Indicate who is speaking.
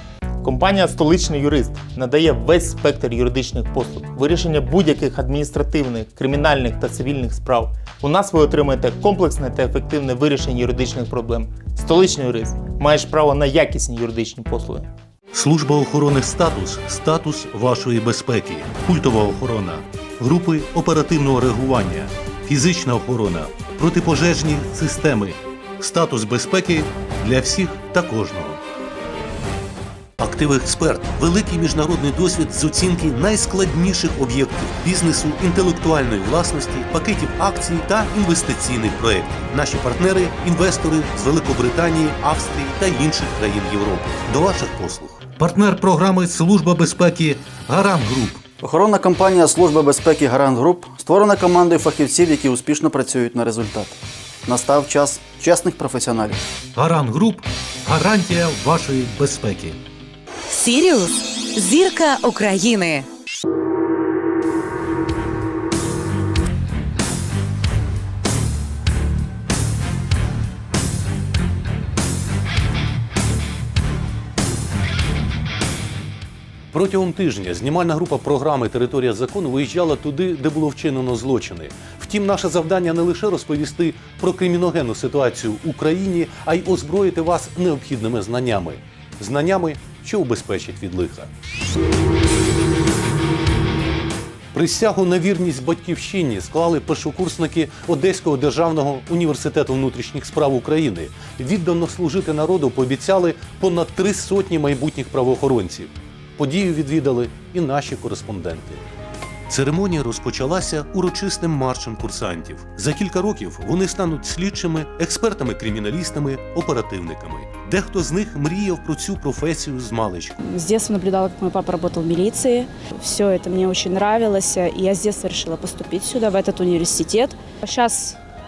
Speaker 1: Компанія Столичний юрист надає весь спектр юридичних послуг, вирішення будь-яких адміністративних, кримінальних та цивільних справ. У нас ви отримаєте комплексне та ефективне вирішення юридичних проблем. Столичний юрист маєш право на якісні юридичні послуги.
Speaker 2: Служба охорони статус статус вашої безпеки, культова охорона, групи оперативного реагування, фізична охорона, протипожежні системи, статус безпеки для всіх та кожного. Актив Експерт великий міжнародний досвід з оцінки найскладніших об'єктів бізнесу, інтелектуальної власності, пакетів акцій та інвестиційних проєктів. Наші партнери інвестори з Великобританії, Австрії та інших країн Європи. До ваших послуг. Партнер програми Служба безпеки Гарант Груп.
Speaker 3: Охоронна компанія Служба безпеки Гарант Груп створена командою фахівців, які успішно працюють на результат. Настав час чесних професіоналів.
Speaker 2: Гарант Груп гарантія вашої безпеки.
Speaker 4: Сіріус зірка України.
Speaker 2: Протягом тижня знімальна група програми Територія закону виїжджала туди, де було вчинено злочини. Втім, наше завдання не лише розповісти про криміногенну ситуацію в Україні, а й озброїти вас необхідними знаннями. Знаннями, що убезпечить від лиха. Присягу на вірність батьківщині склали першокурсники Одеського державного університету внутрішніх справ України. Віддано служити народу пообіцяли понад три сотні майбутніх правоохоронців. Подію відвідали і наші кореспонденти. Церемонія розпочалася урочистим маршем курсантів. За кілька років вони стануть слідчими, експертами-криміналістами, оперативниками. Дехто з них мріяв про цю професію з маличку.
Speaker 5: С детства наблюдала, как мой папа работал в милиции. Все это мне очень нравилось. И я с детства решила поступить сюда, в этот университет. Сейчас